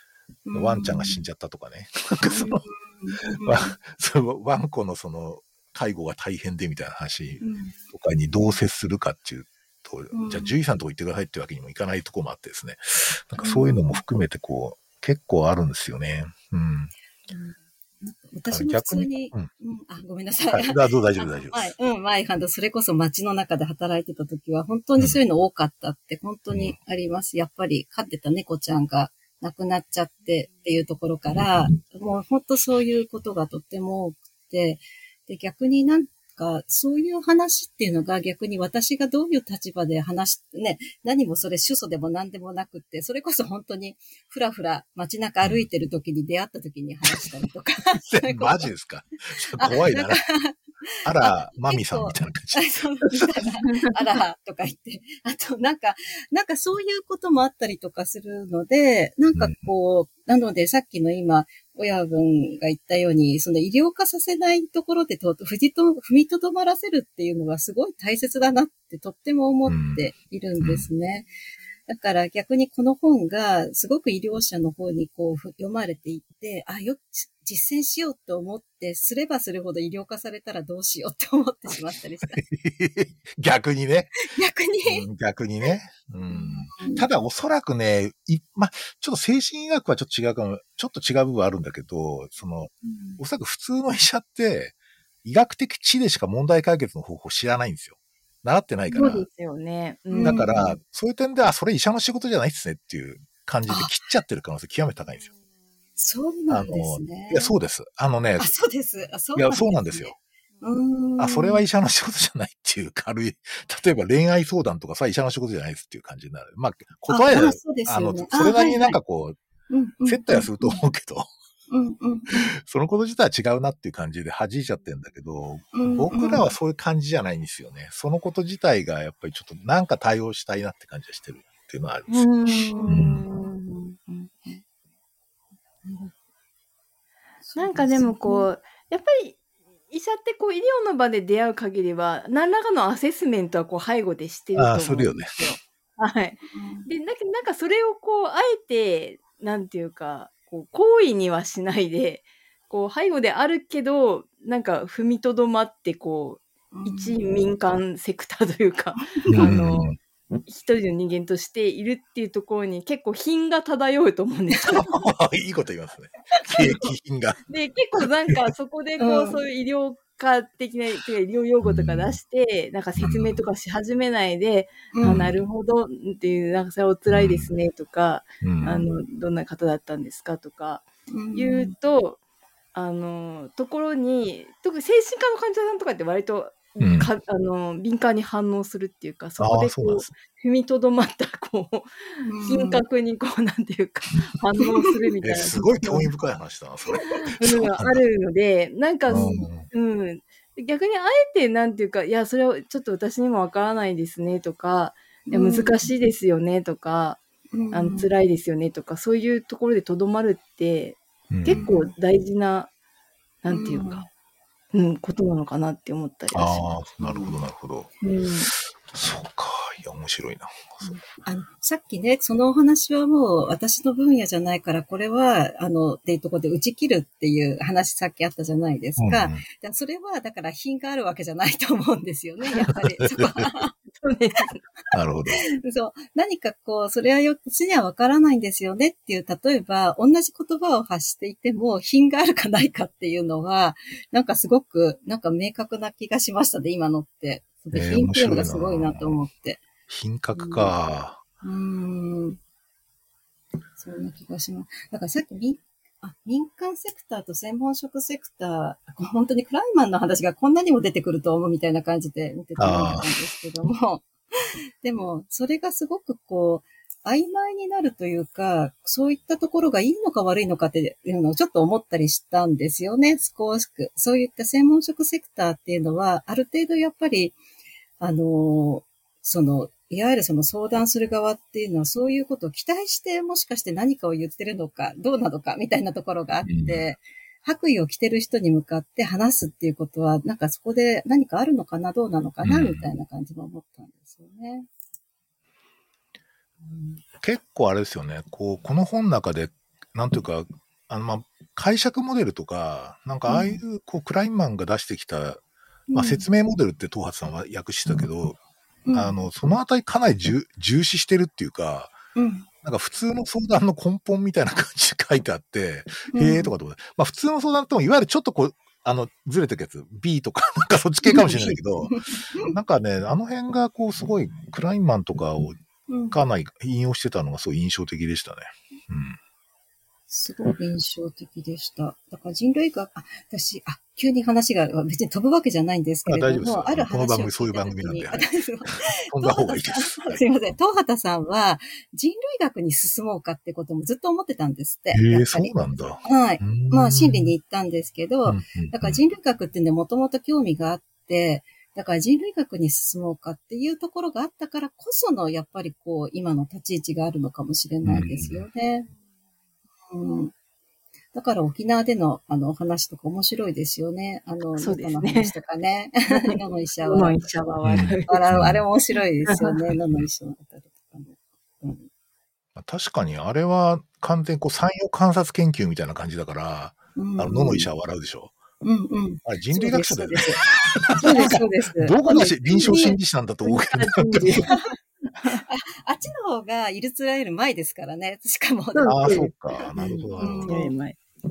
ワンちゃんが死んじゃったとかね。なんかそのワンコのその介護が大変でみたいな話とかにどう接するかっていうと、うん、じゃあ獣医さんとこ行ってくださいってわけにもいかないとこもあってですね。なんかそういうのも含めてこう、結構あるんですよね。うん。私も普通に、うん、あ、ごめんなさい。あ、どう大丈夫、大丈夫。はい。うん、前、ハンド、それこそ街の中で働いてた時は、本当にそういうの多かったって、本当にあります。やっぱり、飼ってた猫ちゃんが亡くなっちゃってっていうところから、もう本当そういうことがとっても多くて、で、逆になんか、そういう話っていうのが逆に私がどういう立場で話して、ね、何もそれ主訴でも何でもなくって、それこそ本当にふらふら街中歩いてる時に出会った時に話したりとか。マジですか？怖いな。あら、マミさんみたいな感じ。そうあら、とか言って。あと、なんか、なんかそういうこともあったりとかするので、なんかこう、うん、なのでさっきの今、親分が言ったように、その医療化させないところでと、踏みとどまらせるっていうのはすごい大切だなってとっても思っているんですね。だから逆にこの本がすごく医療者の方にこう読まれていって、あ、よ、実践しようと思って、すればするほど医療化されたらどうしようって思ってしまったりした。逆にね。逆に、うん、逆にね。うん。ただおそらくね、い、ま、ちょっと精神医学はちょっと違うかも、ちょっと違う部分あるんだけど、その、うん、おそらく普通の医者って、医学的知でしか問題解決の方法知らないんですよ。習ってないから。そうですよね。うん、だから、そういう点では、それ医者の仕事じゃないっすねっていう感じで切っちゃってる可能性極めて高いんですよ。そうなんですね。いや、そうです。あのね。あ、そうです。あ、そういや、そうなんですよ。あ、それは医者の仕事じゃないっていう軽い、例えば恋愛相談とかさ、医者の仕事じゃないですっていう感じになる。まあ、答えは、あの、それなりになんかこう、接待はすると思うけど、そのこと自体は違うなっていう感じで弾いちゃってんだけど、僕らはそういう感じじゃないんですよね。そのこと自体がやっぱりちょっとなんか対応したいなって感じがしてるっていうのはあるんですよ。うんなんかでもこう、やっぱり医者ってこう医療の場で出会う限りは、何らかのアセスメントはこう背後でしてると思うんですよ。あ、するよね。はい。で、なんかなんかそれをこう、あえて、なんていうか、こう、行為にはしないで、こう、背後であるけど、なんか踏みとどまって、こう、一民間セクターというか、あの、一人の人間としているっていうところに結構品が漂うと思うんですよ。いいこと言いますね。品が。で、結構なんかそこでこう、うん、そういう医療科的な、医療用語とか出して、うん、なんか説明とかし始めないで、うん、あなるほどっていう、なんかそれはお辛いですねとか、あの、どんな方だったんですかとか言うと、あの、ところに、特に精神科の患者さんとかって割とうん、かあの敏感に反応するっていうかそこでこう踏みとどまったこう品格にこうなんていうか 反応するみたいな。すごい興味深い話だなそれ。があるのでなんか、うん、逆にあえてなんていうかいやそれはちょっと私にもわからないですねとかいや難しいですよねとか、うん、あの辛いですよねとかそういうところでとどまるって、結構大事ななんていうか、うん、ことなのかなって思ったりああ、なるほど、なるほど。うん、そうか。いや、面白いな。あの、さっきね、そのお話はもう私の分野じゃないから、これは、あの、っていうところで打ち切るっていう話さっきあったじゃないですか。うん、それは、だから品があるわけじゃないと思うんですよね、やっぱり。そこは。なるほど。そう。何かこう、それはよ、私にはわからないんですよねっていう、例えば、同じ言葉を発していても、品があるかないかっていうのは、なんかすごく、なんか明確な気がしましたね、今のって。品っていうのがすごいなと思って。品格か。うん。うんそんな気がします。だからさっき民あ民間セクターと専門職セクター、本当にクライマンの話がこんなにも出てくると思うみたいな感じで見てたんですけども、でも、それがすごくこう、曖昧になるというか、そういったところがいいのか悪いのかっていうのをちょっと思ったりしたんですよね、少しく。そういった専門職セクターっていうのは、ある程度やっぱり、あの、その、いわゆるその相談する側っていうのはそういうことを期待してもしかして何かを言ってるのか、どうなのかみたいなところがあって、白衣を着てる人に向かって話すっていうことは、なんかそこで何かあるのかな、どうなのかな、みたいな感じも思ったんですよね。結構あれですよね、こう、この本の中で、なんというか、あの、まあ、解釈モデルとか、なんかああいう、こう、クラインマンが出してきた、まあ、説明モデルって東発さんは訳したけど、あの、そのあたりかなり重視してるっていうか、うん、なんか普通の相談の根本みたいな感じで書いてあって、うん。へえとかと。か、まあ普通の相談ってもいわゆるちょっとこう、あの、ずれてるやつ、B とか、なんかそっち系かもしれないけど、なんかね、あの辺がこうすごい、クラインマンとかをうん。かなり引用してたのがすごい印象的でしたね。すごく印象的でした。だから人類学、あ、私、あ、急に話が別に飛ぶわけじゃないんですけれども、あある話をこの番組そういう番組なんで 飛んだ方がいいです。すいません。東畑さんは人類学に進もうかってこともずっと思ってたんですって。へえ、やっぱりそうなんだ。はい。まあ、心理に行ったんですけど、うん、だから人類学ってね、もともと興味があって、だから人類学に進もうかっていうところがあったからこその、やっぱりこう、今の立ち位置があるのかもしれないですよね。うん。だから沖縄でのあのお話とか面白いですよね。あの、そうですね野の話とかね。野の医者どのは。医者は笑う。あれも面白いですよね。野の医者の方とかも。うん確かに、あれは完全にこう、産業観察研究みたいな感じだから、うんあの、野の医者は笑うでしょ。うんうん。あれ人類学者だよね。そうです、そうです。そうです どこのし臨床心理士なんだと思うけど、あっちの方がイルツラより前ですからね。しかも、そうああ、そうか。なるほど、なるほど。うん前